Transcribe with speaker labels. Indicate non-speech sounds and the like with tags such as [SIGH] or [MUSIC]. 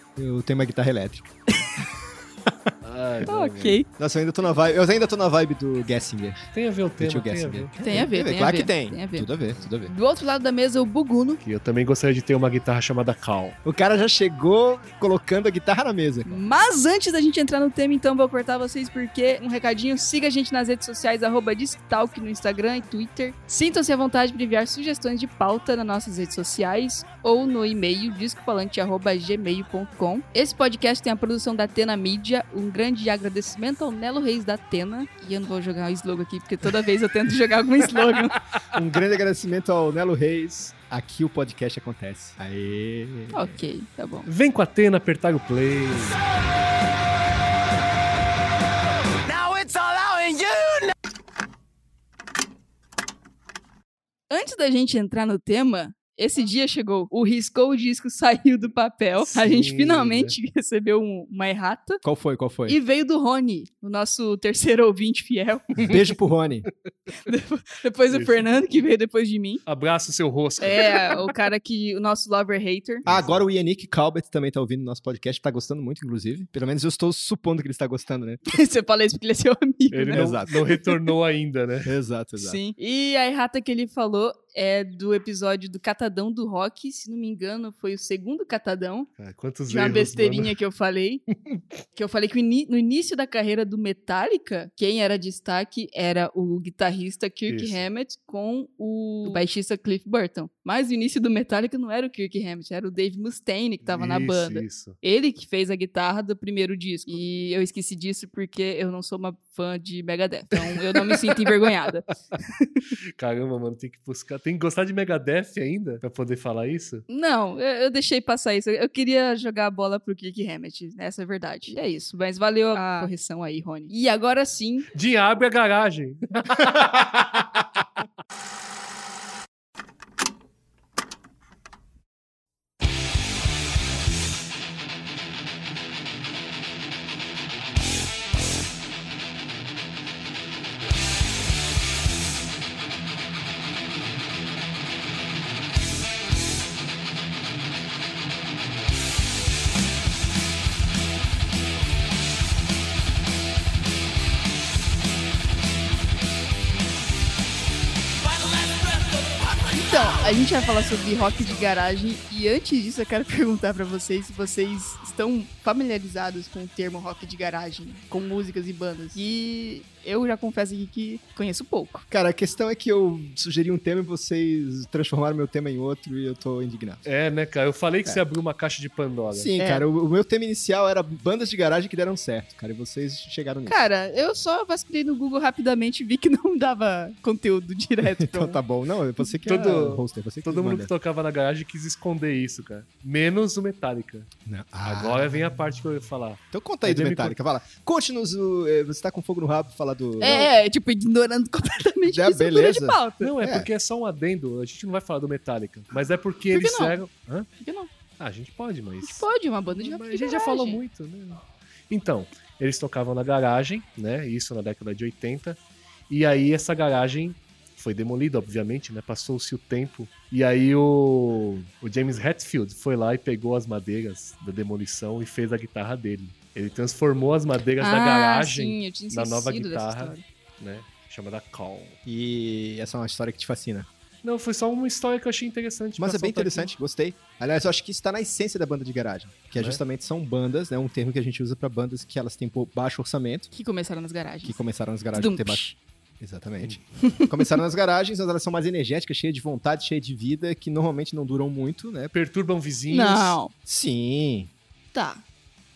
Speaker 1: Eu tenho uma guitarra elétrica.
Speaker 2: Ai, meu
Speaker 3: Ok.
Speaker 1: Nossa, eu ainda tô na vibe, eu ainda tô na vibe do Gessinger.
Speaker 2: Deus. Tem a ver o tema,
Speaker 1: Tio
Speaker 2: tem a
Speaker 1: Gessinger.
Speaker 2: ver.
Speaker 3: Tem a ver, tem
Speaker 1: claro
Speaker 3: a ver.
Speaker 1: que tem.
Speaker 3: Tem a ver.
Speaker 1: Tudo a ver, tudo a ver.
Speaker 3: Do outro lado da mesa, o Buguno.
Speaker 2: Que Eu também gostaria de ter uma guitarra chamada Cal.
Speaker 1: O cara já chegou colocando a guitarra na mesa. cara.
Speaker 3: Mas antes da gente entrar no tema, então, vou cortar vocês porque um recadinho. Siga a gente nas redes sociais, arroba Disctalk no Instagram e Twitter. Sintam-se à vontade para enviar sugestões de pauta nas nossas redes sociais ou no e-mail discopalante.gmail.com. Esse podcast tem a produção da Atena Mídia. Um grande agradecimento ao Nelo Reis da Atena. E eu não vou jogar o slogan aqui, porque toda vez eu tento [LAUGHS] jogar algum slogan.
Speaker 1: Um grande agradecimento ao Nelo Reis. Aqui o podcast acontece. Aê!
Speaker 3: ok, tá bom.
Speaker 2: Vem com a Atena apertar o play.
Speaker 3: Antes da gente entrar no tema,
Speaker 2: Hum.
Speaker 3: esse dia chegou. O riscou o disco [LAUGHS] saiu do papel. a
Speaker 2: Sim,
Speaker 3: gente finalmente [LAUGHS] recebeu um- uma errata.
Speaker 1: Qual foi? Qual foi?
Speaker 3: [LAUGHS] E veio do Rony, o nosso terceiro [LAUGHS] ouvinte fiel.
Speaker 1: Um beijo pro Rony.
Speaker 3: Depois o
Speaker 2: Isso.
Speaker 3: Fernando, que veio depois de mim.
Speaker 2: Abraça o seu rosto.
Speaker 3: É, o cara que. O nosso lover hater. [LAUGHS]
Speaker 1: Ah, agora o Yannick Calbert também tá ouvindo nosso podcast, tá gostando muito, inclusive. Pelo menos eu estou supondo que ele está gostando,
Speaker 3: [LAUGHS]
Speaker 1: né?
Speaker 3: Você fala isso porque ele é seu amigo,
Speaker 2: Ele
Speaker 3: né?
Speaker 2: não,
Speaker 1: Exato.
Speaker 2: não retornou ainda,
Speaker 1: [LAUGHS]
Speaker 2: né?
Speaker 1: Exato,
Speaker 3: Sim. E a errata que ele falou é do episódio do Catadão do Rock. Se não me engano, foi o segundo Catadão.
Speaker 2: Ah, Quantos
Speaker 3: de uma
Speaker 2: erros,
Speaker 3: besteirinha que eu falei. que eu falei que o ini- no início da carreira do Metallica, quem era destaque era o guitarrista Kirk
Speaker 2: Isso.
Speaker 3: Hammett com o baixista Cliff Burton. Mas o início do Metallica não era o Kirk Hammett, era o Dave Mustaine que tava
Speaker 2: estava
Speaker 3: na banda.
Speaker 2: Isso.
Speaker 3: Ele que fez a guitarra do primeiro disco. E eu esqueci disso porque eu não sou uma fã de Megadeth. Então eu não me
Speaker 2: [LAUGHS]
Speaker 3: sinto envergonhada.
Speaker 2: Caramba, mano, tem que buscar. Tem que gostar de Megadeth ainda pra poder falar isso?
Speaker 3: Não, eu, eu deixei passar isso. Eu queria jogar a bola pro Kirk Hammett. Essa é a verdade. É isso. Mas valeu a correção aí, Rony. E agora sim,
Speaker 2: Jim, abre a é garagem.
Speaker 3: Então, a gente vai falar sobre rock de garagem e antes disso eu quero [LAUGHS] perguntar pra vocês se vocês estão familiarizados com o termo rock de garagem, com músicas e bandas. E eu já confesso aqui que conheço pouco.
Speaker 1: Cara, a questão é que eu sugeri um tema e vocês transformaram meu tema em outro e eu tô indignado.
Speaker 2: É, né, cara? Eu falei que
Speaker 1: É.
Speaker 2: você abriu uma caixa de Pandora.
Speaker 1: Sim,
Speaker 3: É.
Speaker 1: cara, o, o meu tema inicial era bandas de garagem que deram certo, cara, e vocês chegaram nisso.
Speaker 3: Cara, eu só vasculhei no Google rapidamente e vi que [LAUGHS] não dava conteúdo direto. pra
Speaker 1: [LAUGHS]
Speaker 3: um-
Speaker 1: então tá bom. Não, você que é
Speaker 2: Todo-
Speaker 1: o hoster, você que
Speaker 2: Todo mundo
Speaker 1: manda.
Speaker 2: que tocava na garagem quis esconder isso, cara. Menos o Metallica.
Speaker 1: Não, ah,
Speaker 2: Agora vem a parte que eu ia falar.
Speaker 1: Então conta aí
Speaker 2: Mas
Speaker 1: do
Speaker 2: eu me
Speaker 1: Metallica, fala. Conte-nos, o- eh, você tá com fogo no rabo, fala do...
Speaker 3: É, é, tipo, ignorando completamente
Speaker 1: Já,
Speaker 3: a estrutura de
Speaker 1: beleza.
Speaker 3: pauta.
Speaker 2: Não, é,
Speaker 1: É.
Speaker 2: porque é só um adendo. A gente não vai falar do Metallica. Mas é porque
Speaker 3: Por que
Speaker 2: eles
Speaker 3: não?
Speaker 2: eram. Hã?
Speaker 3: Por que não? A
Speaker 2: Ah, a gente pode, mas.
Speaker 3: gente pode, uma banda de rock
Speaker 2: Mas
Speaker 3: de
Speaker 2: a gente já
Speaker 3: garagem.
Speaker 2: falou muito, né? Então, eles tocavam na garagem, né? Isso na década de 80. E aí essa garagem foi demolida, obviamente, né? Passou-se o tempo. E aí o, o James Hetfield foi lá e pegou as madeiras da demolição e fez a guitarra dele. Ele transformou as madeiras da
Speaker 3: Ah,
Speaker 2: garagem,
Speaker 3: sim, eu tinha
Speaker 2: na nova
Speaker 3: esquecido dessa
Speaker 2: guitarra.
Speaker 3: história.
Speaker 2: né? Chamada Call.
Speaker 1: E essa é uma história que te fascina.
Speaker 2: Não, foi só uma história que eu um achei interessante.
Speaker 1: Mas
Speaker 2: pra
Speaker 1: é bem
Speaker 2: soltar aqui.
Speaker 1: interessante, gostei. Aliás, eu acho que isso tá na essência da banda de garagem, que é
Speaker 2: Né?
Speaker 1: justamente são bandas, né, um termo que a gente usa pra bandas que elas têm pou- baixo orçamento,
Speaker 3: Que começaram nas
Speaker 1: que
Speaker 3: garagens.
Speaker 1: começaram nas garagens a
Speaker 3: Dum,
Speaker 1: ter baixo
Speaker 3: psh.
Speaker 1: Exatamente. Começaram nas garagens, mas elas são mais energéticas, cheias de vontade, cheias de vida, que normalmente não duram muito, né?
Speaker 2: Perturbam vizinhos.
Speaker 3: Não,
Speaker 1: Sim.
Speaker 3: tá,